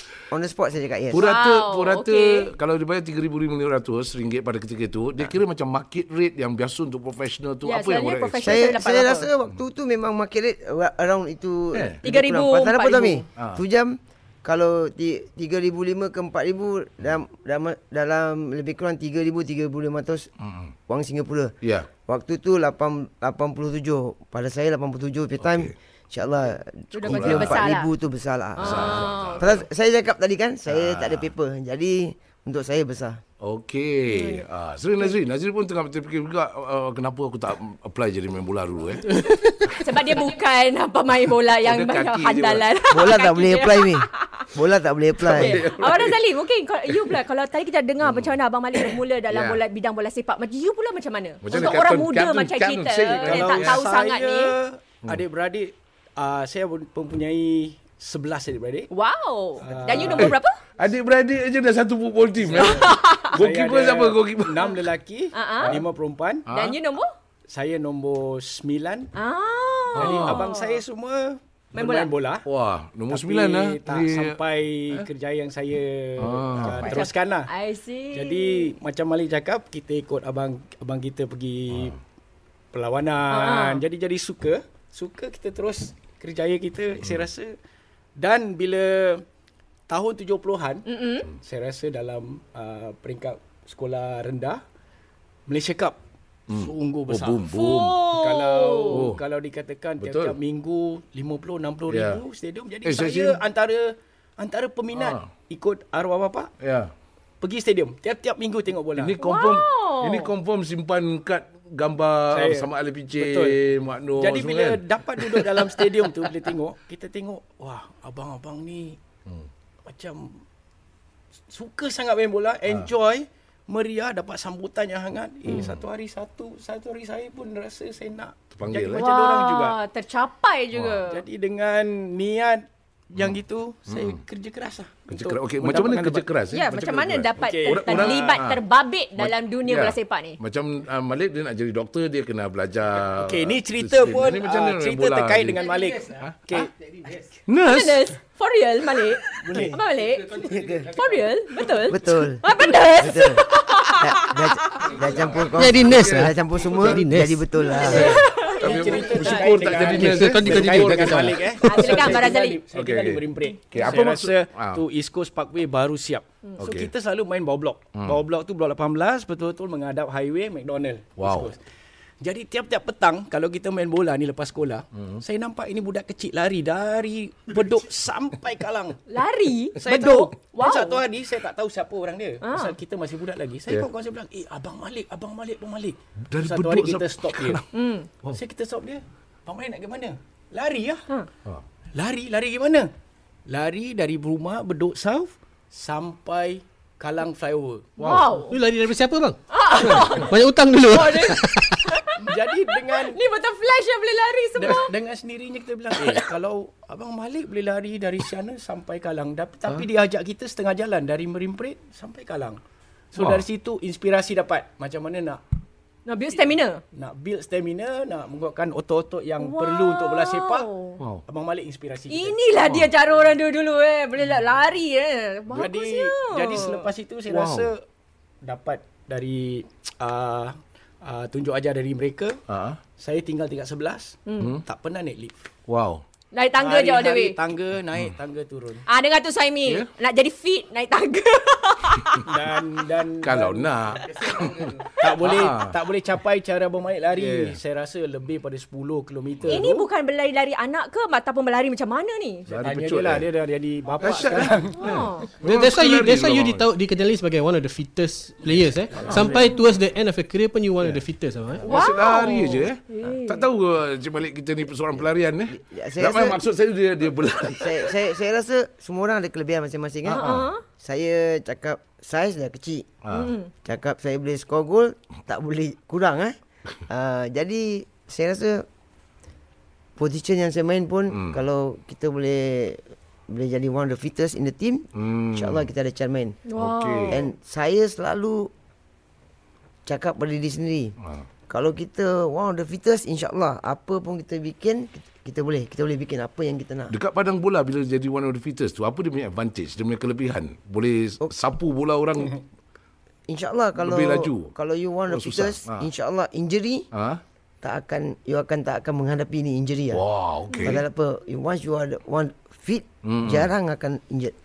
on the spot saya cakap yes. Purata, Wow, purata okey. kalau dibayar RM3,500 ringgit pada ketika itu, dia kira macam market rate yang biasa untuk professional tu. Ya, apa yang selalunya orang professional- Saya Dapat saya berapa? rasa waktu tu memang market rate wa- around itu Eh. 3000 3,000, Pasal apa tau Mi? 4,000? Ah. Tu jam kalau ti- 3,500 ke 4,000 dalam, dalam dalam lebih kurang 3,000 3,500 wang Singapura. Ya. Waktu tu 8 87 pada saya 87 per time InsyaAllah Tu dah tiga, consider empat besar Ah. ribu tu besar lah Pasal saya cakap tadi kan Saya tak ada paper Jadi untuk saya besar Okey. Hmm. Ah, Sri Nazri, Nazri pun tengah terfikir juga uh, kenapa aku tak apply jadi main bola dulu eh. Sebab dia bukan apa main bola yang dia kaki banyak je, handalan. Bola tak Kaki boleh dia. apply ni Bola tak boleh apply Abang Razali, mungkin kau- you pula kalau tadi kita dengar macam mana Abang Malik bermula dalam Ya. bola bidang bola sepak, macam you pula macam mana? Macam Untuk mana orang Captain- muda Captain- macam Captain kita Singh, yang tak tahu saya, hmm. sangat ni. Adik-beradik uh, saya mempunyai 11 adik-beradik. Wow. Dan you nombor berapa? Adik-beradik je dah satu football team. Eh. Goalkeeper Saya ada siapa goalkeeper? Enam lelaki, Ah, ah. lima perempuan. Dan you nombor? Saya nombor sembilan. Ah. Jadi abang saya semua Main main bermain bola. Wah, nombor Tapi sembilan Eh? lah. tak sampai kerja yang saya ah. teruskan lah. I see. Jadi macam Malik cakap, kita ikut abang abang kita Ah. pergi perlawanan. Jadi jadi suka, suka kita terus kerjaya kita saya rasa dan bila tahun 70-an mm saya rasa dalam uh, peringkat sekolah rendah Malaysia Cup sungguh Oh, besar. boom, boom. Kalau Oh. oh. kalau dikatakan Betul. tiap-tiap minggu 50 60 Ya. ribu stadium jadi Eh, eh, saya stadium. antara antara peminat Ah. ikut arwah bapa Ya. pergi stadium tiap-tiap minggu tengok bola. Ini confirm Wow. ini confirm simpan kad gambar Saya. sama Ali Picin, Betul. Mak Nur Jadi semua bila kan. dapat duduk dalam stadium tu bila tengok, kita tengok wah abang-abang ni hmm. macam suka sangat main Ah. bola, enjoy, meriah, dapat sambutan yang hangat. Hmm. Eh, satu hari satu, satu hari saya pun rasa saya nak Terpanggil, jadi eh? macam orang juga. tercapai juga. Jadi dengan niat yang gitu, saya kerja keras lah. Hmm. Kerja untuk keras. Okey, macam mana mendapatkan kerja tempat. keras? eh? Ya, macam kerja mana keras? dapat Okey. okay. Orang- orang- terlibat ah. terbabit Ma- dalam dunia ya. bola sepak ni? Macam uh, Malik dia nak jadi doktor, dia kena belajar. Okey, ni cerita disiplin. pun Ini ah, mana cerita bola terkait ni? dengan Malik. Okey. Nurse? Betul. For real, Malik? Boleh. Malik? For real? Betul? Betul. Ah, betul. Betul. dah, dah, dah campur kau. Jadi nurse lah. Dah campur semua. Jadi nurse. Jadi, betul lah. Kami bersyukur tak jadi Okey, nurse. so eh. kau Continue, Dia kait continue, dengan continue. Malik eh. Ah, silakan, Abang Razali. Saya Okey, kita okey. ada berimbring. Okey, apa saya maksud- rasa Ah. tu East Coast Parkway baru siap. Hmm. So Okey. Hmm. kita selalu main bawah blok. Bawah blok tu blok 18 betul-betul menghadap highway McDonald. East Wow. Coast. Jadi tiap-tiap petang kalau kita main bola ni lepas sekolah, Hmm. saya nampak ini budak kecil lari dari Bedok sampai Kalang. Lari? Saya Bedok? tahu. Wow. Wow. Dan satu hari saya tak tahu siapa orang dia. Ah. Ah. Pasal kita masih budak lagi. Saya Yeah. yeah. kawan saya bilang, "Eh, abang Malik, abang Malik, abang Malik." Ya. Dari satu Bedok hari kita sampai stop dia. Hmm. Saya kita stop dia. Abang Malik nak ke mana? Lari lah. Ha. Ah. Lari, lari ke mana? Lari dari rumah Bedok South sampai Kalang Flyover. Wow. Lu lari daripada siapa bang? Ah. Banyak utang dulu. Oh, Jadi dengan Ni macam flash yang boleh lari semua. de- dengan sendirinya kita bilang, "Eh, kalau abang Malik boleh lari dari sana sampai Kalang." Tapi, tapi dia ajak kita setengah jalan dari Merimprit sampai Kalang. So Wah. dari situ inspirasi dapat macam mana nak Nak build stamina. nak build stamina, nak menguatkan otot-otot yang Wow. wow. perlu untuk bola sepak. Wow. Abang Malik inspirasi kita. Inilah dia cara orang dulu-dulu eh. Boleh la- lari eh. Oh. Jadi Bagusnya. jadi selepas itu saya Wow. wow. rasa dapat dari uh, uh, tunjuk ajar dari mereka. Ah. Saya tinggal tingkat 11, hmm. tak pernah naik lift. Wow. Naik tangga je all the Hari-hari way. Tangga naik, hmm. tangga turun. Ah dengar tu Saimi. Ya. Nak jadi fit naik tangga. Dan dan Kalau dan nak. tak boleh Ah. tak boleh capai cara bermain lari. Yeah. Yeah. Saya rasa lebih pada 10 km. Ini tu. bukan berlari-lari anak ke ataupun berlari macam mana Lari ni? Tanya pecut, dia lah, eh. dia dah jadi bapak Dahsyat, eh. sekarang. Ha. Memang That's why you suka that's why lari you kau, ditau, dikenali sebagai one of the fittest players eh. Ah, Sampai towards the end of your career pun you one of the fittest abang eh. Wow. Asyik lari je eh. Tak tahu ke Cik Malik kita ni seorang pelarian eh. Ya, saya Tak rasa- maksud saya dia dia berlari. saya, saya, saya rasa semua orang ada kelebihan masing-masing kan. Saya cakap saiz dah kecil. Hmm. Cakap saya boleh score gol, tak boleh kurang eh. Ah, jadi saya rasa position yang saya main pun kalau kita boleh boleh jadi one of the fittest in the team, Hmm. insyaallah kita ada chance main. Wow. Okey. And saya selalu cakap pada diri sendiri. Ah. Kalau kita one of the fittest insyaallah apa pun kita bikin kita, kita boleh kita boleh bikin apa yang kita nak. Dekat padang bola bila jadi one of the fittest tu apa dia punya advantage, dia punya kelebihan? Boleh sapu bola orang InsyaAllah kalau Lebih laju. kalau you want Oh, the susah. fittest, Ha. ha. insyaAllah injury ah. tak akan you akan tak akan menghadapi ni injury lah. Wow, okay. Pasal apa? you- Once you are the one fit, jarang akan injured.